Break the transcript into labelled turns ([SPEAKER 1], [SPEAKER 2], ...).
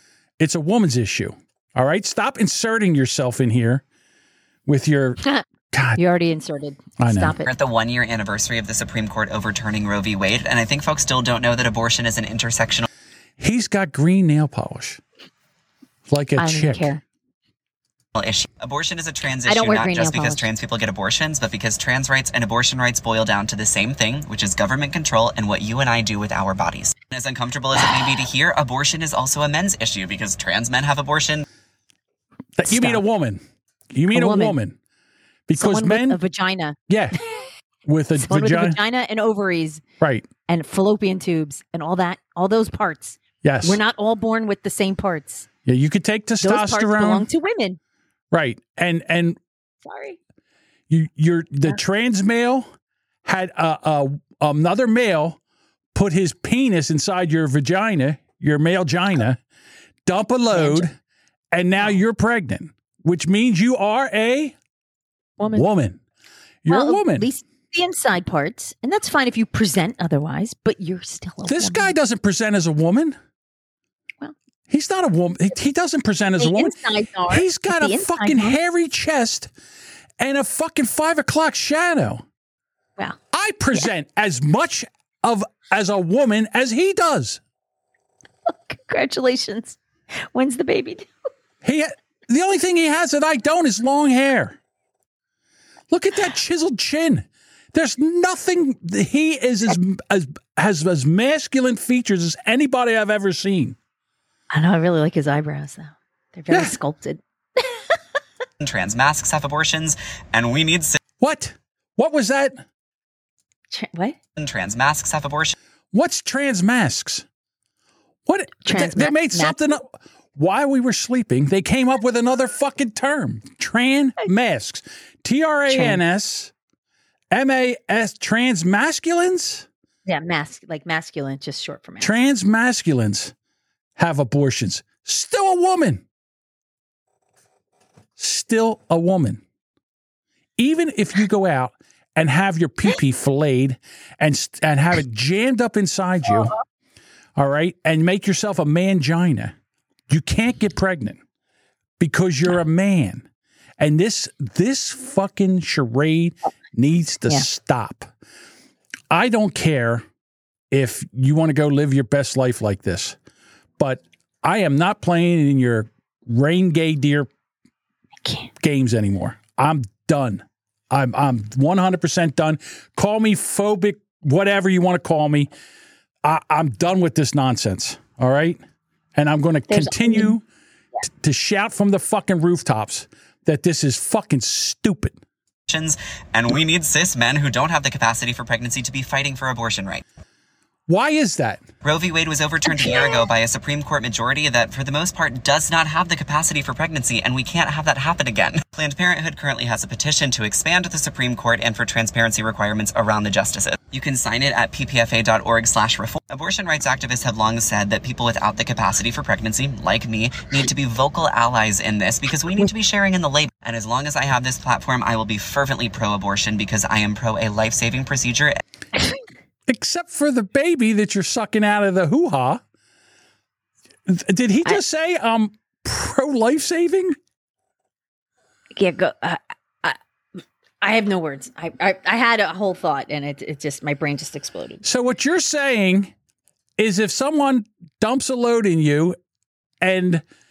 [SPEAKER 1] It's a woman's issue. All right. Stop inserting yourself in here with your. God.
[SPEAKER 2] You already inserted.
[SPEAKER 1] I know.
[SPEAKER 2] Stop
[SPEAKER 3] We're at the one year anniversary of the Supreme Court overturning Roe v. Wade, and I think folks still don't know that abortion is an intersectional
[SPEAKER 1] He's got green nail polish, like a
[SPEAKER 2] I don't
[SPEAKER 1] chick.
[SPEAKER 2] care.
[SPEAKER 3] issue. Abortion is a trans
[SPEAKER 2] I don't
[SPEAKER 3] issue
[SPEAKER 2] wear
[SPEAKER 3] not
[SPEAKER 2] green
[SPEAKER 3] just
[SPEAKER 2] nail
[SPEAKER 3] because
[SPEAKER 2] polish.
[SPEAKER 3] trans people get abortions, but because trans rights and abortion rights boil down to the same thing, which is government control and what you and I do with our bodies. As uncomfortable as it may be to hear, abortion is also a men's issue because trans men have abortion.
[SPEAKER 1] That- You mean a woman? You mean
[SPEAKER 2] A
[SPEAKER 1] a,
[SPEAKER 2] woman.
[SPEAKER 1] woman? Because
[SPEAKER 2] Someone
[SPEAKER 1] men,
[SPEAKER 2] with a vagina.
[SPEAKER 1] yeah, with a
[SPEAKER 2] Someone
[SPEAKER 1] vagina,
[SPEAKER 2] with a vagina and ovaries
[SPEAKER 1] right?
[SPEAKER 2] and fallopian tubes and all that, all those parts.
[SPEAKER 1] Yes.
[SPEAKER 2] We're not all born with the same parts.
[SPEAKER 1] Yeah, you could take testosterone.
[SPEAKER 2] Those parts belong to women.
[SPEAKER 1] right? And and
[SPEAKER 2] Sorry.
[SPEAKER 1] you you're the trans male had a, a another male put his penis inside your vagina, your male gina, dump a load, and now you're pregnant, which means you are a
[SPEAKER 2] Woman.
[SPEAKER 1] woman. You're
[SPEAKER 2] Well,
[SPEAKER 1] a woman.
[SPEAKER 2] At least the inside parts. And that's fine if you present otherwise, but you're still a
[SPEAKER 1] this
[SPEAKER 2] woman.
[SPEAKER 1] guy doesn't present as a woman. He's not a woman. He, doesn't present as a woman. He's got a fucking hairy chest and a fucking five o'clock shadow.
[SPEAKER 2] Well,
[SPEAKER 1] I present as much of as a woman as he does.
[SPEAKER 2] Congratulations. When's the baby due?
[SPEAKER 1] He the only thing he has that I don't is long hair. Look at that chiseled chin. There's nothing. He is as, as has as masculine features as anybody I've ever seen.
[SPEAKER 2] I know. I really like his eyebrows, though. They're very sculpted.
[SPEAKER 3] Trans masks have abortions, and we need cis
[SPEAKER 1] What? What was that?
[SPEAKER 2] what?
[SPEAKER 3] trans masks have abortions.
[SPEAKER 1] What's trans masks? What?
[SPEAKER 2] Trans
[SPEAKER 1] they, they
[SPEAKER 2] ma-
[SPEAKER 1] made something up. While we were sleeping, they came up with another fucking term. Trans masks. T R A N S M A S. Trans masculines?
[SPEAKER 2] Yeah, mask like masculine, just short for man.
[SPEAKER 1] Trans masculines have abortions. Still a woman. Still a woman. Even if you go out and have your pee pee filleted and, and have it jammed up inside you, all right, and make yourself a mangina, you can't get pregnant because you're a man. And this this fucking charade needs to
[SPEAKER 2] Yeah.
[SPEAKER 1] stop. I don't care if you want to go live your best life like this, but I am not playing in your rain gay deer games anymore. I'm done. I'm I'm 100% done. Call me phobic, whatever you want to call me. I, I'm done with this nonsense. All right, and I'm going to
[SPEAKER 2] There's
[SPEAKER 1] continue t- to shout from the fucking rooftops that this is fucking stupid.
[SPEAKER 3] And we need cis men who don't have the capacity for pregnancy to be fighting for abortion rights.
[SPEAKER 1] Why is that?
[SPEAKER 3] Roe v. Wade was overturned a year ago by a Supreme Court majority that, for the most part, does not have the capacity for pregnancy, and we can't have that happen again. Planned Parenthood currently has a petition to expand the Supreme Court and for transparency requirements around the justices. You can sign it at ppfa.org/reform. Abortion rights activists have long said that people without the capacity for pregnancy, like me, need to be vocal allies in this because we need to be sharing in the labor. And as long as I have this platform, I will be fervently pro-abortion because I am pro a life-saving procedure
[SPEAKER 1] Except for the baby that you're sucking out of the hoo ha. Did he just say um pro life saving?
[SPEAKER 2] Yeah, go. Uh, I, I have no words. I, I I had a whole thought, and it it just my brain just exploded.
[SPEAKER 1] So what you're saying is if someone dumps a load in you and